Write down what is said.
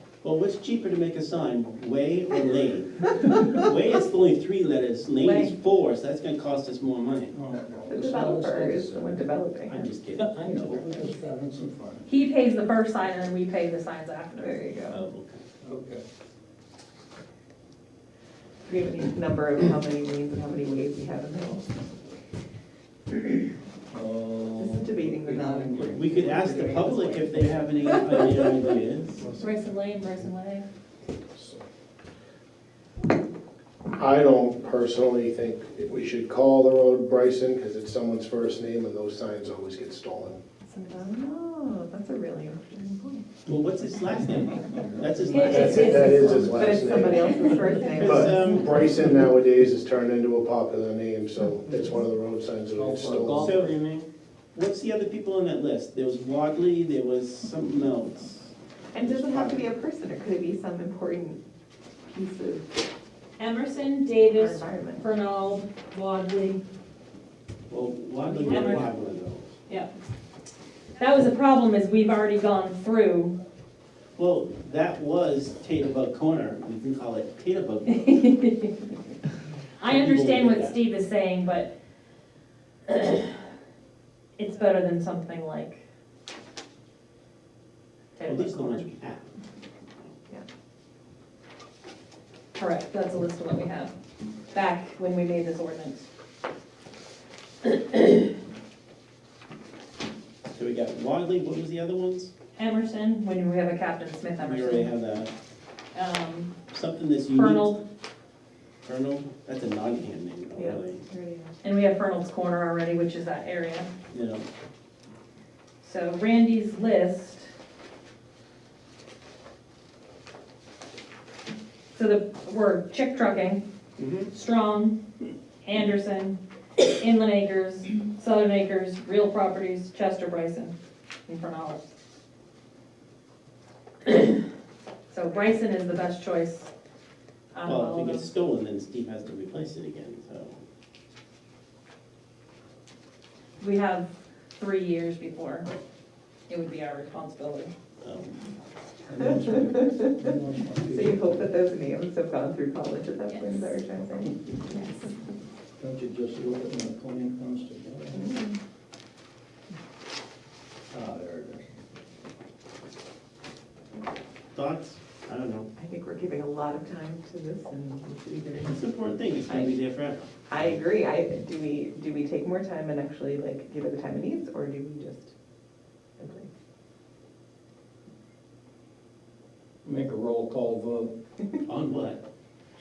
Well, what's cheaper to make a sign, way or lane? Way is only three letters, lane Way. is four, so that's gonna cost us more money. Oh, no, The this is all developer is stuff. the one developing. I'm it. just kidding. I know, we're just having some fun. He pays the first sign and then we pay the signs after. There you go. Oh, okay. Okay. Do we have any number of how many lanes and how many ways we have in the middle? This is This debating the non-important. We could ask the public if they have any ideas. Grayson Lane, Grayson Way. I don't personally think we should call the road Bryson, because it's someone's first name, and those signs always get stolen. Oh, that's a really interesting point. Well, what's his last name? That's his last That's, name. that is his But last it's somebody name. else's first name. But, um, Bryson nowadays is turned into a popular name, so it's one of the road signs that gets stolen. So, what's the other people on that list? There was Wadley, there was something else. And does it have to be a person, or could it be some important piece of Emerson, our Davis, environment? Fernald, Wadley, Well, Wadley would have had one of those. That was the problem is we've already gone through. Well, that was Taterbug Corner, we can call it Taterbug. Road. I understand what Steve is saying, but it's better than something like. Well, these are the ones we have. Correct, that's a list of what we have, back when we made this ordinance. So we got Wadley, what was the other ones? Emerson, when we have a Captain Smith We already Emerson. have that, Um, something that's unique. Fernald, Colonel, that's a Nottingham name, though, Yeah. really, and we have Fernald's Corner already, which is that area. you know. So Randy's list. So the, we're Chick Trucking, Mm-hmm. Strong, Anderson, Inland Acres, Southern Acres, Real Properties, Chester Bryson, and Fernald. So Bryson is the best choice. out of all Well, of if it them. gets stolen, then Steve has to replace it again, so. We have three years before it would be our responsibility. um, So you hope that those names have gone through college at that point, is that what you're trying Don't you just look at when the plan comes together? to say? Ah, there it is. Thoughts? I don't know. I think we're giving a lot of time to this and we should be It's doing- an important thing, it's gonna be there forever. I agree, I, do we, do we take more time and actually like give it the time it needs, or do we just agree? Make a roll call vote. On what?